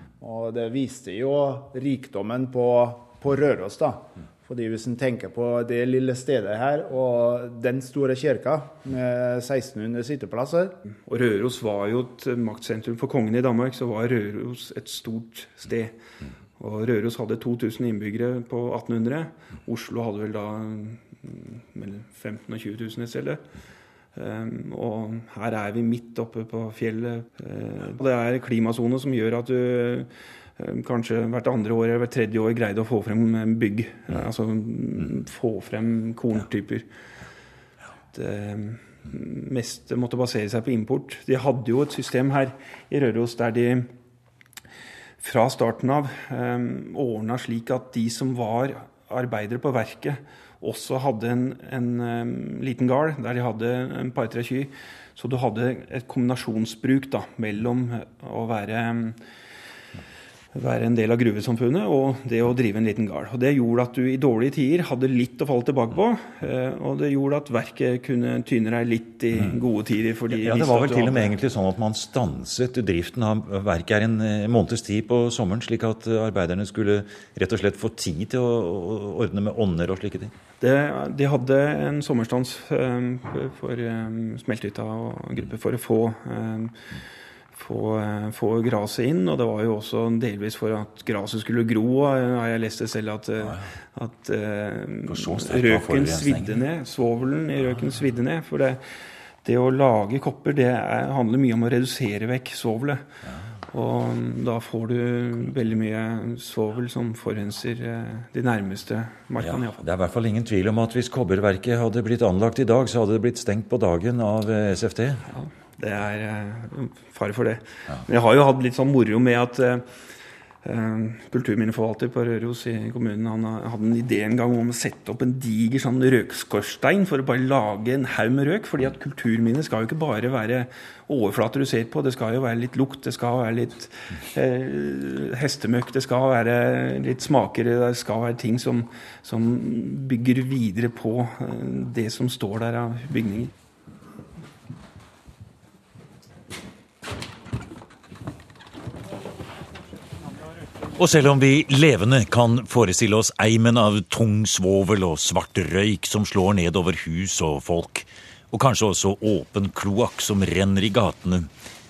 Og det viste jo rikdommen på, på Røros, da. Fordi Hvis en tenker på det lille stedet her og den store kirka med 1600 sitteplasser Og Røros var jo et maktsentrum for kongen i Danmark, så var Røros et stort sted. Og Røros hadde 2000 innbyggere på 1800. Oslo hadde vel da mm, mellom 15 000 og 20 000 et sted. Um, og her er vi midt oppe på fjellet. Uh, det er klimasone som gjør at du kanskje hvert andre år eller hvert tredje år greide å få frem bygg. Uh, altså mm, få frem korntyper. Det meste måtte basere seg på import. De hadde jo et system her i Røros der de fra starten av um, ordna slik at de som var arbeidere på verket, også hadde en, en um, liten gard der de hadde en par-tre kyr. Så du hadde et kombinasjonsbruk da, mellom å være um, være en del av gruvesamfunnet og det å drive en liten gard. Og Det gjorde at du i dårlige tider hadde litt å falle tilbake på. Eh, og det gjorde at verket kunne tyne deg litt i mm. gode tider. ja, Det var vel til og med egentlig sånn at man stanset driften av verket her en eh, måneds tid på sommeren, slik at eh, arbeiderne skulle rett og slett få tid til å ordne med ånder og slike ting? Det, de hadde en sommerstans for smeltehytta og gruppe for å få få, eh, få gresset inn. Og det var jo også delvis for at gresset skulle gro. Har jeg lest det selv at, eh, at uh, røken svidde ned. Svovelen i røken svidde ned. For det, det å lage kopper det er, handler mye om å redusere vekk svovelet. Og da får du veldig mye svovel som forurenser de nærmeste markene. Ja, det er i hvert fall ingen tvil om at hvis kobberverket hadde blitt anlagt i dag, så hadde det blitt stengt på dagen av SFT. Ja. Det er uh, fare for det. Ja. Men jeg har jo hatt litt sånn moro med at uh, kulturminneforvalter på Røros i kommunen han hadde en idé en gang om å sette opp en diger sånn røkskorstein for å bare lage en haug med røk. fordi at kulturminner skal jo ikke bare være overflater du ser på. Det skal jo være litt lukt, det skal være litt uh, hestemøkk, det skal være litt smaker. Det skal være ting som, som bygger videre på det som står der av bygninger. Og selv om vi levende kan forestille oss eimen av tung svovel og svart røyk som slår ned over hus og folk, og kanskje også åpen kloakk som renner i gatene,